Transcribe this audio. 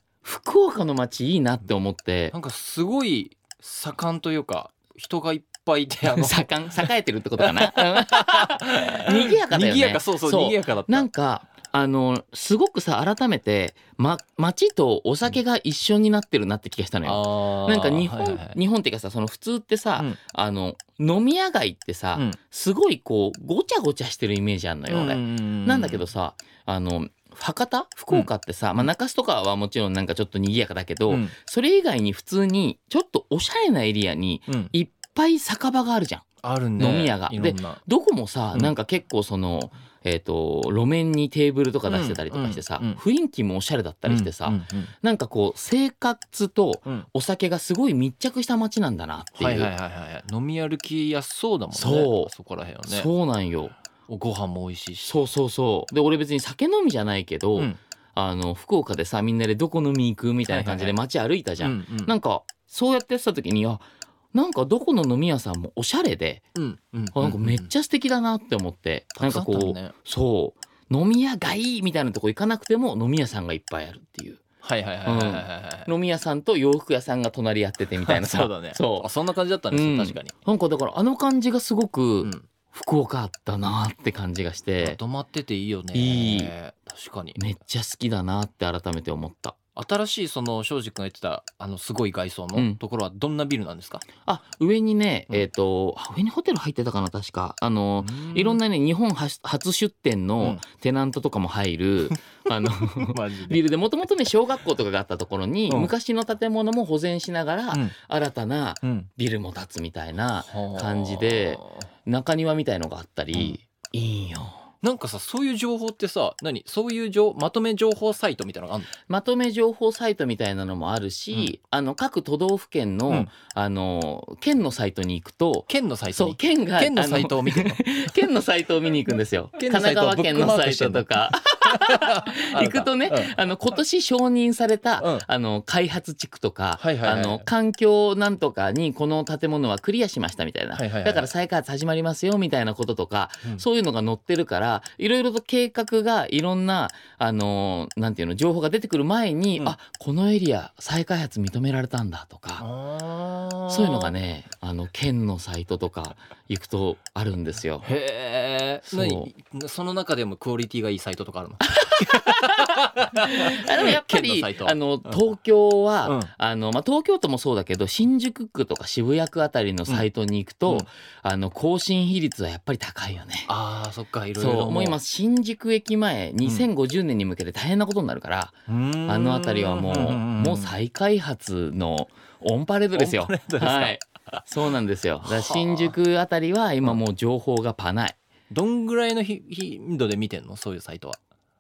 福岡の街いいなって思ってなんかすごい盛んというか人がいっぱいい てあの盛ん栄えてるってこと かな賑やかだよね賑やかそうそうそう賑やかだったなんかあのすごくさ改めて、ま、街とお酒が一緒になってるなって気がしたのよ。あーなんか日本、はいはいはい日本っていうかさその普通ってさ、うんあの飲み屋街ってさ、うんすごいこうごちゃごちゃしてるイメージあんのよ、俺ななんだけどさあの博多福岡ってさ、まあ、中洲とかはもちろんなんかちょっと賑やかだけど、うんそれ以外に普通にちょっとおしゃれなエリアにうんいっぱい酒場があるじゃん。あるね飲み屋がいろんなどこもさ、うんなんか結構その、えー、と路面にテーブルとか出してたりとかしてさ、うんうん雰囲気もおしゃれだったりしてさ、うんうんなんかこう生活とうんうんお酒がすごい密着した街なんだなっていう、はいはいはいはい飲み歩きやすそうだもんねそうあそこらへんはねそうなんよおご飯も美味しいしそうそうそうで俺別に酒飲みじゃないけど、うんあの福岡でさみんなでどこ飲み行くみたいな感じではい街歩いたじゃん、うんうんなんかそうやってやってた時にあなんかどこの飲み屋さんもおしゃれで、うんうんあなんかめっちゃ素敵だなって思って、なんかこう、たくさんあったねそう飲み屋街みたいなとこ行かなくても飲み屋さんがいっぱいあるっていうはいはいはいはいはいはい飲み屋さんと洋服屋さんが隣やっててみたいな さそうだねそあそんな感じだったねうん確かにうなんかだからあの感じがすごうくん福岡だなって感じがして止まってていいよねいい確かにめっちゃ好きだなって改めて思った新しいその庄司君が言ってたあのすごい外装うのんところはどんなビルなんですかあ上にねうんえっ、とあ上にホテル入ってたかな確かあのいろんななね日本初初出店うのんテナントとかも 入るあのマジビルでもともとね小学校とかがあったところにうん昔の建物も保全しながら新たなうんビルも建つみたいなはあ感じで中庭みたいのがあったり、いいよなんかさそういう情報ってさ何そういう情まとめ情報サイトみたいなのがあるまとめ情報サイトみたいなのもあるし、あの各都道府県の、うんあの県のサイトに行くと県のサイトそうに県が県のサイトあを見てるのの 県のサイトを見に行くんですよ 県神のサイ奈トを川県のサイトとか行くとね、うん あの今年承認された、うんあの開発地区とか、はいはいはいあの環境なんとかにこの建物はクリアしましたみたいな、はいはいはいだから再開発始まりますよみたいなこととか、うんそういうのが載ってるからいろいろと計画がいろんなあのーなんていうの情報が出てくる前に、うんあこのエリア再開発認められたんだとかそういうのがねあの県のサイトとか行くとあるんですよ。へえそう何その中でもクオリティがいいサイトとかあるのあでもやっぱ県のりサイトあの東京は、うんあのまあ、東京都もそうだけど新宿区とか渋谷区あたりのサイトに行くと、うんうんあの更新比率はやっぱり高いよね。あーそっかいろいろそうもう今新宿駅前2050年に向けて大変なことになるから、あの辺りはもう,、もう再開発のオンパレードですよオンパレードですかはいそうなんですよだかはあら新宿あたりは今もう情報がパないどんぐらいのひ頻度で見てんのそういうサイトは。